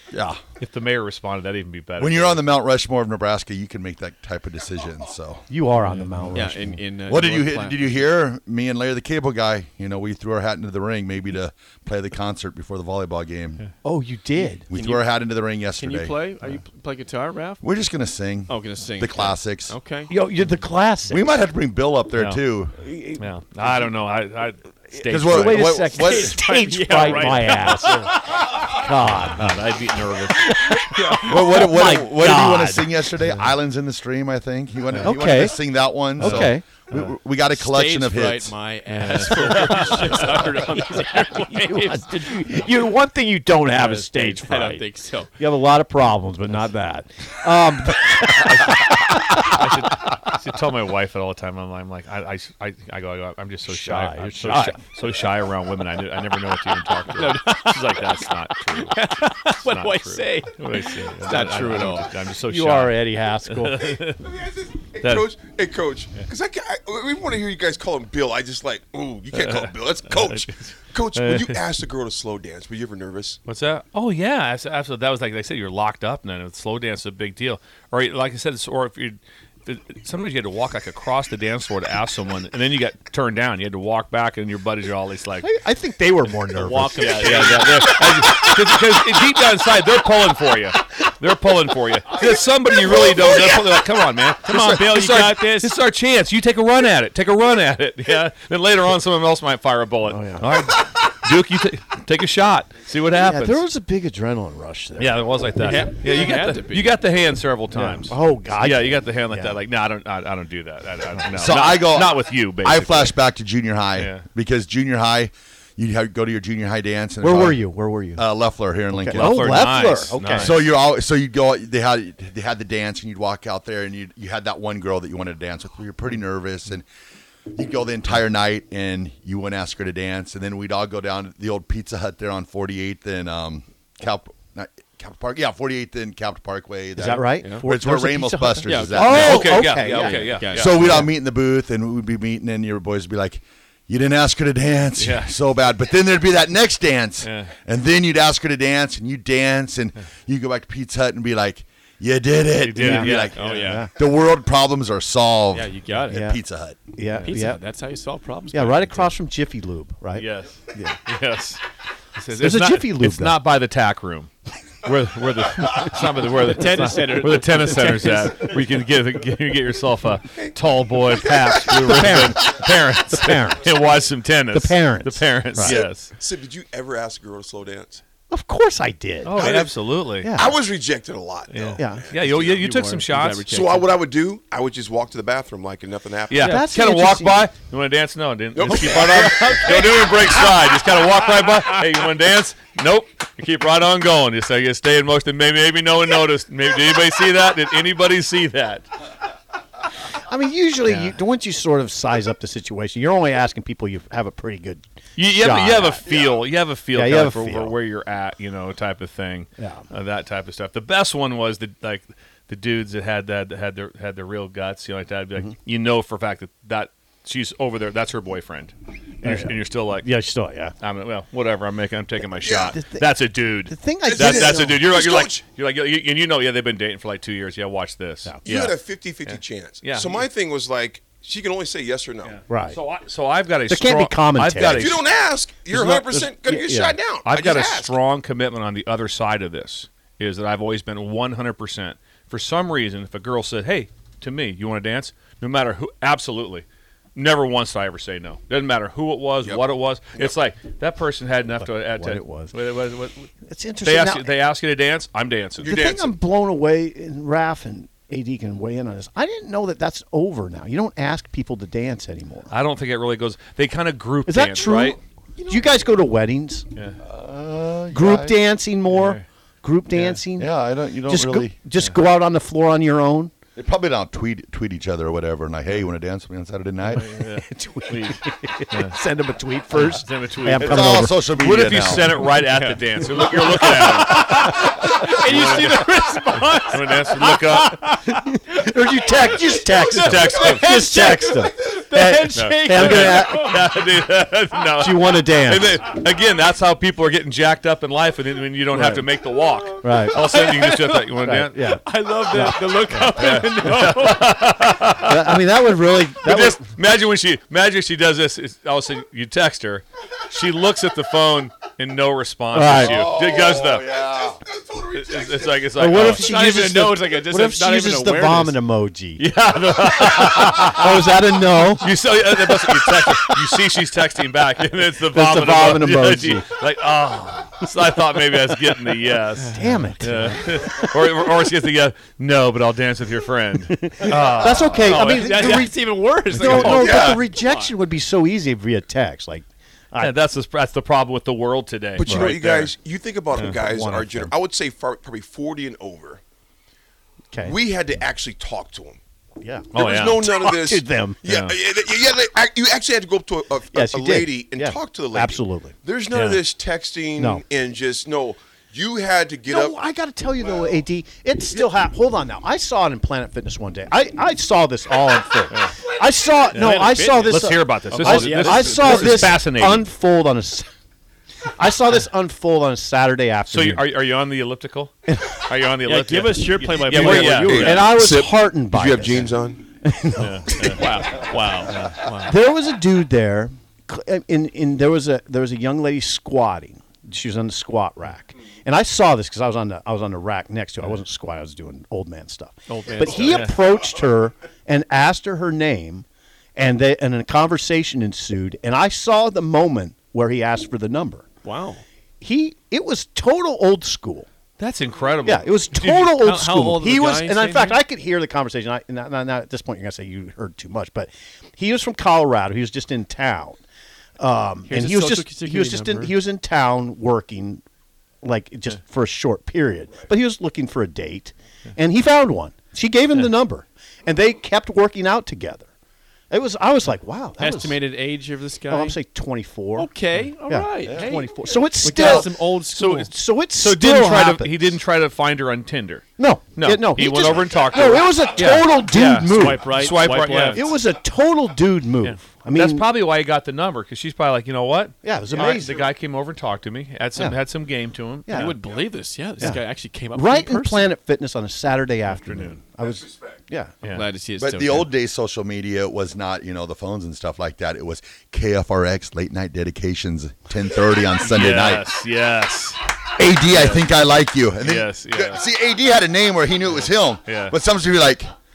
Yeah, if the mayor responded, that'd even be better. when you're on the Mount Rushmore of Nebraska, you can make that type of decision. So. You are on the Mount Yeah. Rushmore. In, in uh, What did you North hear? Platte. Did you hear me and Larry the Cable Guy? You know, we threw our hat into the ring maybe to play the concert before the volleyball game. Oh, you did. We threw our hat into the ring Can yesterday. you play? Are you p- play guitar, Raf? We're just gonna sing. Oh, gonna sing. the classics. Okay. Yo, you're the classic. We might have to bring Bill up there No. too. Yeah. I don't know. I, I stage Because what, fright. Wait a what- second. what- Stage Yeah, fright right. my ass. God. God, I'd be nervous. what, what, what, Oh My what did he want God. to sing yesterday? Islands in the Stream, I think. He wanted, he wanted Okay. to sing that one. so Okay. we, we got a collection Stage of fright hits. my ass. Just heard on these airwaves. You- you, one thing you don't have is stage I fright. don't think so. You have a lot of problems, but not that. I should tell my wife at all the time. I'm, I'm like, I, I, I, I go, I go, I'm just so Shy, shy. you're I'm so shy. shy, so shy around women. I, knew, I never know what to even talk to. She's like, that's not true. It's What not do I true. say? What do I say? It's not true at all. I'm just so You shy. are Eddie Haskell. Hey, That- coach. Hey, coach. Because I, can't- I, we want to hear you guys call him Bill. I just like, ooh, you can't call him Bill. That's coach. coach, when you asked a girl to slow dance, were you ever nervous? What's that? Oh yeah, abs- absolutely. That was like they said, you're locked up. And then slow dance is a big deal. Or like I said, it's, or if you, it- it- sometimes you had to walk like across the dance floor to ask someone, and then you got turned down. You had to walk back, and your buddies are always like. I think they were more nervous. Walking. Yeah, yeah, yeah. Because deep down inside, they're pulling for you. They're pulling for you. There's somebody you really don't. They're pulling- like, Come on, man. Come on, Bill, you got this." This is our chance. You take a run at it. Take a run at it. Yeah. Then later on, someone else might fire a bullet. All right, Duke, you t- take a shot. See what Yeah, happens. there was a big adrenaline rush there. Yeah, it was like that. Yeah. Yeah, you It had got to the, be. you got the hand several times. Oh, God. Yeah, you got the hand like Yeah. that. Like, no, I don't, I, I don't do that. I, I, no, So not, I go. not with you, basically. I flash back to junior high Yeah. because junior high, you had- go to your junior high dance. And Where about- were you? Where were you? Uh, Leffler here in Lincoln. Oh, Leffler, Leffler. nice, Okay. nice. So you're all so you'd go. They had they had the dance, and you'd walk out there, and you you had that one girl that you wanted to dance with. You're pretty nervous, and you'd go the entire night, and you wouldn't ask her to dance, and then we'd all go down to the old Pizza Hut there on 48th and um Cap not Capitol Park, yeah, 48th and Capitol Parkway. Is that right? Where it's where There's a Ramos Pizza Hut Busters Yeah, is okay. at. now. Oh, okay, yeah, okay, yeah, yeah, okay, yeah. yeah. yeah. So we'd all meet in the booth, and we'd be meeting, and your boys would be like, "You didn't ask her to dance, Yeah. so bad." But then there'd be that next dance, Yeah. and then you'd ask her to dance, and you dance, and you go back to Pete's Hut and be like, "You did it!" You And did you'd it, be yeah. like, Oh yeah. Yeah. "The world problems are solved." Yeah, you got it. at Yeah. Pizza Hut. Yeah, Pizza yeah. Hut, That's how you solve problems. yeah, back right in the across from Jiffy Lube, right? yes, yes. It says, it's There's a not, Jiffy Lube, It's though. not by the tack room. Where, where the it's not by the where the, tennis it's not- center- where the tennis center's at where you can get get, you get yourself a tall boy paps blue ribbon parents the parents. and watch some tennis The parents. the parents Right. yes Sid, did you ever ask a girl to slow dance? Of course I did. oh absolutely Yeah. I was rejected a lot, though. Yeah. yeah you, you, you You took were- some you got shots rejected. So I, what I would do, I would just walk to the bathroom like nothing happened. Yeah, That's kind of walk interesting. by. You want to dance? No, didn't. Just keep right on. Don't do it. Break stride. Just kind of walk right by. Hey, you want to dance? Nope. You keep right on going. Just like you stay in motion. Maybe, maybe no one noticed. Maybe, did anybody see that? Did anybody see that? I mean, usually, you, once you sort of size up the situation, you're only asking people you have a pretty good. You, you, have, shot you have a at. feel. You have a feel. Yeah, you kinda have a for, for feel. where you're at, you know, type of thing. Yeah. Uh, that type of stuff. The best one was the like the dudes that had that, that had their Mm-hmm. had their real guts, you know, like that. Like, You know for a fact that that she's over there. That's her boyfriend. And you're, and you're still like, Oh, Yeah, still, yeah. I'm well, whatever. I'm making. I'm taking my shot. The thi- that's a dude. The thing I That, did that's a dude. You're like, Just you're like, coach. you're like, you- and you know, yeah, they've been dating for like two years. Yeah, watch this. You Yeah. had a 50 50 chance. Yeah. So my thing was like, she can only say yes or no. Right. So, I, so I've got a. There can't be strong- I've commentary. got a If you don't ask, you're There's no- 100% going to there's- get yeah, shot down. I've I got a just asked. strong commitment on the other side of this. Is that I've always been 100%. For some reason, if a girl said, "Hey, to me, you want to dance?" No matter who, absolutely. Never once did I ever say no. Doesn't matter who it was, what it was. It's like that person had enough to. add What to, it was. What, what- what- it's interesting. they ask now, you. They ask you to dance. I'm dancing. the thing I'm blown away, and Raf and AD can weigh in on this. I didn't know that that's over now. You don't ask people to dance anymore. I don't think it really goes. They kind of group Is that dance, true? right? Do you guys go to weddings? Yeah. Group I- dancing more? Group dancing? Yeah, I don't. You don't just really. go, just go out on the floor on your own. They probably don't tweet tweet each other or whatever, and like, hey, you want to dance with me on Saturday night? Send them a tweet first. Send 'em a tweet. Hey, I'm It's coming all over. social media What if you now. sent it right at the dance? You're, look, you're looking at it, and you see the response. You wanna dance? Look up. or you text, just text them. Text them. Just text them. The handshake. Hey, I'm gonna, no. do you want to And dance? then, again, that's how people are getting jacked up in life, and then when you don't have to make the walk. Right. Oh, All of a sudden, you can just do that. You want to dance? Yeah. I love that. The look up and the no. I mean, that would really. That But was, just imagine when she imagine she does this. it's- All of a sudden, you text her, she looks at the phone and no response. Right. is you. it goes the. yeah. That's totally It's, rejection. it's like it's But like. what oh. if she not uses even a the, no, it's like a- just what a- if she not even uses an the awareness. vomit emoji? Yeah. oh, is that a no? you saw uh, that's what you, text her. you see she's texting back, and it's the That's the vomit, vomit emo- emoji. Yeah, she- like oh, so I thought maybe I was getting the yes, Damn it. or or, or she gets the yes, no, but I'll dance with your friend. That's okay. I Oh, mean, that- the re- that's even worse. no, Like, no, oh, but yeah. the rejection would be so easy via text. Like, Yeah, that's the that's the problem with the world today. But you know, right what, you guys, you think about the guys one our of gener- them. I would say far, probably 40 and over. okay, We had to actually talk to them. yeah, Oh, There was yeah. no none Talk of this. to them. Yeah, yeah. they- yeah, they- I- you actually had to go up to a, a, Yes, a you did. lady and Yeah. talk to the lady. Absolutely. There's none of Yeah. this texting No. and just no. You had to get no, up. I got to tell you though, Ad, it's still hap Hold on now. I saw it in Planet Fitness one day. I, I saw this all unfold. I saw no, Planet I saw Fitness. this. uh, Let's hear about this. This I, is- this I is- saw this is this fascinating. unfold on a. s- I saw this unfold on a Saturday So afternoon. you, are are you on the elliptical? Are you on the yeah, elliptical? give us your play by yeah, well, yeah. play. Oh, and I was Sip. heartened by Did you have this. jeans on? Wow, wow, wow. There was a dude there, cl- and, and there was a there was a young lady squatting. She was on the squat rack, and I saw this because I was on the I was on the rack next to. her. I wasn't squatting. I was doing old man stuff. Old man but stuff, he yeah. approached her and asked her her name, and they, and a conversation ensued. And I saw the moment where he asked for the number. Wow. He it was total old school. That's incredible. Yeah, it was Did total how- old how school. old he the was, guy and in saying fact, that? I could hear the conversation. I, now, now, now at this point, you're gonna say you heard too much, but he was from Colorado. He was just in town, Here's um, and his he was social just he security was just in, number. he was in town working, like just for a short period. But he was looking for a date, and he found one. She gave him the number, and they kept working out together. It was I was like, wow, that was- Estimated age of this guy. Oh, I'm saying 24. Okay, all Yeah, right. Hey, 24. So it's We got still some old school. so it's So still didn't try happens. to he didn't try to find her on Tinder. No, No, Yeah, no. he went over and talked to No, her. it was a Yeah. total dude Yeah, move. Swipe right, Swipe right, yeah. left. It was a total dude move. I mean, that's probably why he got the number because she's probably like, you know what? Yeah, it was All right, amazing. the guy came over and talked to me. Had some Yeah. had some game to him. yeah. You wouldn't believe this. Yeah, this guy actually came up right in in person. Planet Fitness on a Saturday afternoon. I was, yeah. Yeah. Glad to see it. But the old days, social media was not, you know, the phones and stuff like that. It was KFRX late night dedications, ten thirty on Sunday night. Yes, yes. AD, I think I like you. And then, Yes, yeah. See, AD had a name where he knew it was him. Yeah. But sometimes you'd be like,